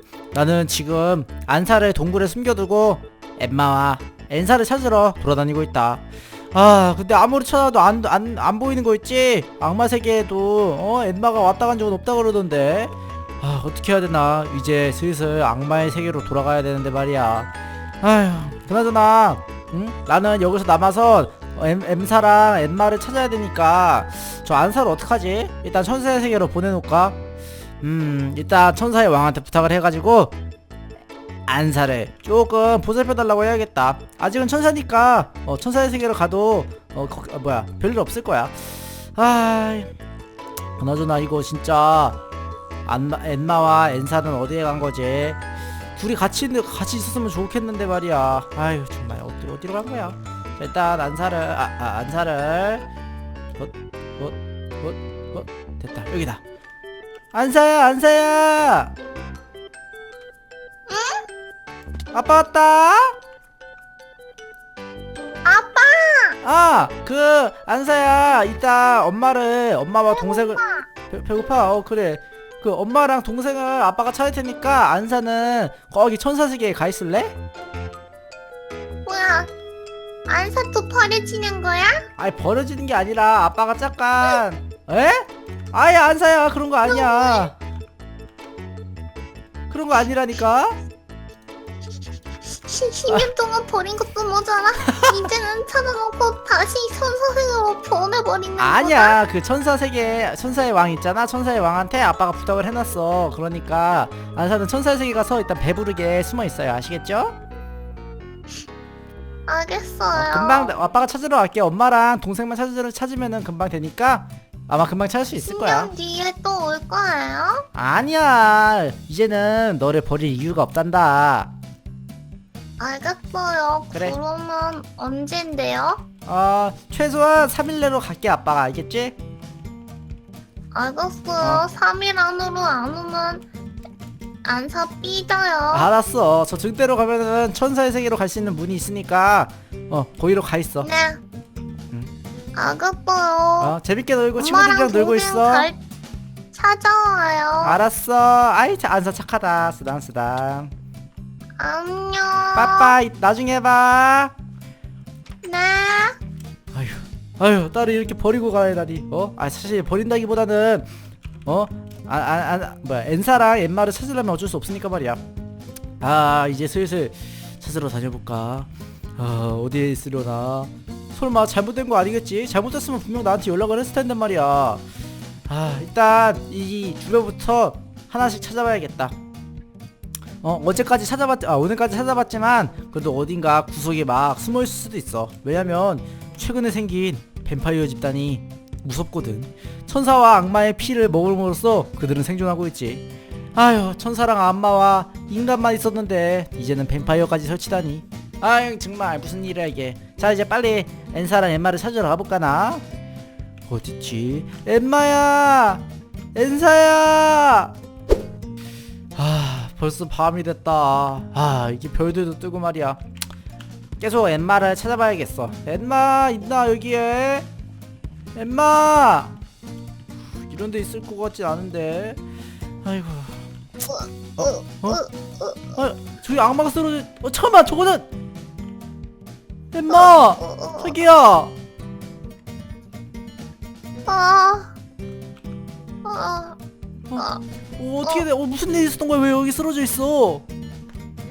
나는 지금 안사를 동굴에 숨겨두고 엠마와 엔사를 찾으러 돌아다니고 있다. 아, 근데 아무리 찾아도 안, 안, 안 보이는 거 있지? 악마 세계에도, 어, 엠마가 왔다 간 적은 없다 그러던데. 아, 어떻게 해야 되나. 이제 슬슬 악마의 세계로 돌아가야 되는데 말이야. 아휴, 그나저나, 응? 나는 여기서 남아서 엠, 엠사랑 엠마를 찾아야 되니까 저 안사를 어떡하지? 일단 천사의 세계로 보내놓을까? 음 일단 천사의 왕한테 부탁을 해가지고 안사를 조금 보살펴달라고 해야겠다. 아직은 천사니까 어, 천사의 세계로 가도 어, 거, 어, 뭐야 별일 없을 거야. 아 그나저나 이거 진짜 안마, 엔마와 엔사는 어디에 간 거지? 둘이 같이 있는 같이 있었으면 좋겠는데 말이야. 아유 정말 어디 어디로 간 거야? 자, 일단 안사를 아, 아 안사를 어, 됐다. 여기다 안사야 안사야 아빠 왔다 아빠! 아 그 안사야 이따 엄마를 엄마와 동생을 배, 배고파 어 그래 그 엄마랑 동생을 아빠가 찾을 테니까 안사는 거기 천사세계에 가 있을래? 뭐야? 안사또 버려지는 거야? 아니 버려지는 게 아니라 아빠가 잠깐 에? 아예 안사야. 그런 거 아니야. 그런 거 아니라니까. 10년 동안 버린 것도 모자라. 이제는 찾아놓고 다시 선사생으로 보내버리는 거야? 아니야. 그 천사 세계 천사의 왕 있잖아. 천사의 왕한테 아빠가 부탁을 해놨어. 그러니까 안사는 천사의 세계 가서 일단 배부르게 숨어 있어요. 아시겠죠? 알겠어요. 어, 금방 아빠가 찾으러 갈게. 엄마랑 동생만 찾으러 찾으면은 금방 되니까 아마 금방 찾을 수 있을 거야 10년 뒤에 또 올 거예요? 아니야 이제는 너를 버릴 이유가 없단다 알겠어요 그래. 그러면 언젠데요? 어 최소한 3일 내로 갈게 아빠가 알겠지? 알겠어요 어. 3일 안으로 안 오면 안 사 삐져요 알았어 저 등대로 가면은 천사의 세계로 갈 수 있는 문이 있으니까 어 거기로 가 있어 네 알겠어요. 어 재밌게 놀고 친구들이랑 놀고 있어. 잘 찾아와요. 알았어. 아이 자, 안사 착하다. 쓰담 쓰담. 안녕. 빠빠이 나중에 봐. 네 아휴 아휴 딸을 이렇게 버리고 가야 다니. 어? 아 사실 버린다기보다는 어? 아, 아, 아 뭐야 엔사랑 엠마를 찾으려면 어쩔 수 없으니까 말이야. 아 이제 슬슬 찾으러 다녀볼까? 아 어디에 있으려나 설마 잘못된 거 아니겠지? 잘못됐으면 분명 나한테 연락을 했을 텐데 말이야. 아 일단 이 주변부터 하나씩 찾아봐야겠다. 어 어제까지 찾아봤 아 오늘까지 찾아봤지만 그래도 어딘가 구석에 막 숨어 있을 수도 있어. 왜냐면 최근에 생긴 뱀파이어 집단이 무섭거든. 천사와 악마의 피를 먹음으로써 그들은 생존하고 있지. 아휴 천사랑 악마와 인간만 있었는데 이제는 뱀파이어까지 설치다니 아유 정말 무슨 일이야 이게. 자 이제 빨리 엔사랑 엠마를 찾으러 가볼까나? 어딨지? 엠마야! 엔사야! 아 벌써 밤이 됐다. 아 이게 별들도 뜨고 말이야. 계속 엠마를 찾아봐야겠어. 엠마 있나 여기에? 엠마! 이런 데 있을 것 같진 않은데. 아이고. 어? 어? 어? 저기 악마가 쓰러져 어 잠깐만 저거는 엠마 어, 어, 저기야 어, 어, 어, 어, 어떻게 돼? 어 무슨 일 있었던 거야? 왜 여기 쓰러져 있어?